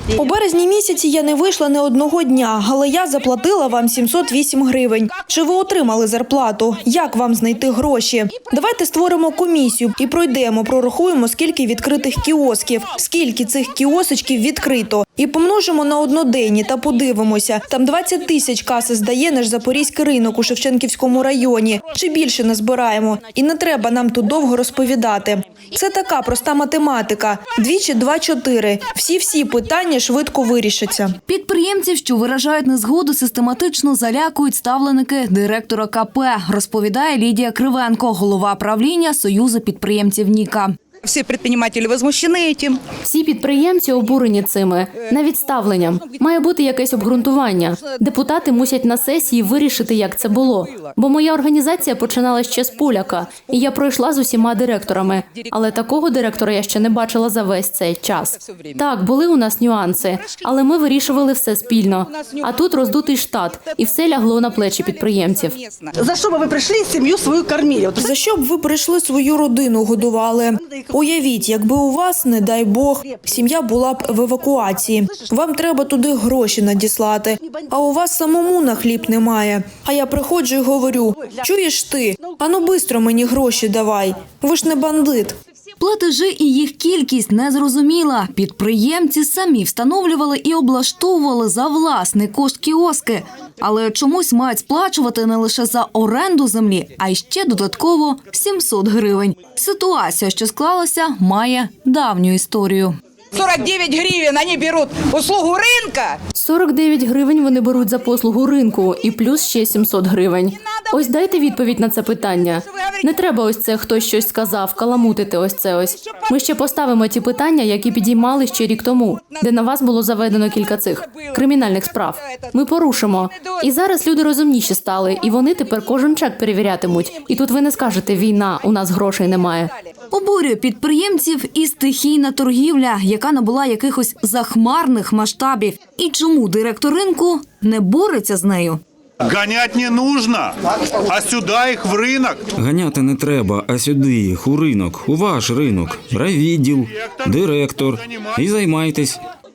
У березні місяці я не вийшла не одного дня, але я заплатила вам 708 гривень. Чи ви отримали зарплату? Як вам знайти гроші? Давайте створимо комісію і пройдемо, прорахуємо, скільки відкритих кіосків, скільки цих кіосочків відкрито, і помножимо на одноденні та подивимося. Там 20 тисяч каси здає наш запорізький ринок у Шевченківському районі. Чи більше назбираємо? І не треба нам тут довго розповідати. Це така проста математика. Двічі два чотири. Всі всі питання швидко вирішаться. Підприємців, що виражають незгоду, систематично залякують ставленики директора КП, розповідає Лідія Кривенко, голова правління Союзу підприємців Ніка. Всі підприємці возмущені цим. Всі підприємці обурені цими навіть ставленням. Має бути якесь обґрунтування. Депутати мусять на сесії вирішити, як це було. Бо моя організація починала ще з поляка, і я пройшла з усіма директорами. Але такого директора я ще не бачила за весь цей час. Так, були у нас нюанси, але ми вирішували все спільно. А тут роздутий штат, і все лягло на плечі підприємців. За що б ви прийшли сім'ю свою кормили? За що б ви прийшли свою родину, годували? Уявіть, якби у вас, не дай Бог, сім'я була б в евакуації. Вам треба туди гроші надіслати, а у вас самому на хліб немає. А я приходжу і говорю: чуєш ти? Ану бистро мені гроші давай. Ви ж не бандит. Платежі і їх кількість незрозуміла. Підприємці самі встановлювали і облаштовували за власний кошт кіоски. Але чомусь мають сплачувати не лише за оренду землі, а й ще додатково 700 гривень. Ситуація, що склалася, має давню історію. 49 гривен они берут услугу рынка. 49 гривень вони беруть за послугу ринку і плюс ще 700 гривень. Ось дайте відповідь на це питання. Не треба ось це хтось щось сказав, каламутити ось це ось. Ми ще поставимо ті питання, які підіймали ще рік тому, де на вас було заведено кілька цих кримінальних справ. Ми порушимо. І зараз люди розумніші стали, і вони тепер кожен чек перевірятимуть. І тут ви не скажете війна, у нас грошей немає. Обурює підприємців і стихійна торгівля, яка набула якихось захмарних масштабів. І чому директор ринку не бореться з нею? Гонять не нужно, а сюда їх в ринок. Ганяти не треба, а сюди їх у ринок, у ваш ринок, райвідділ, директор. І займайтесь.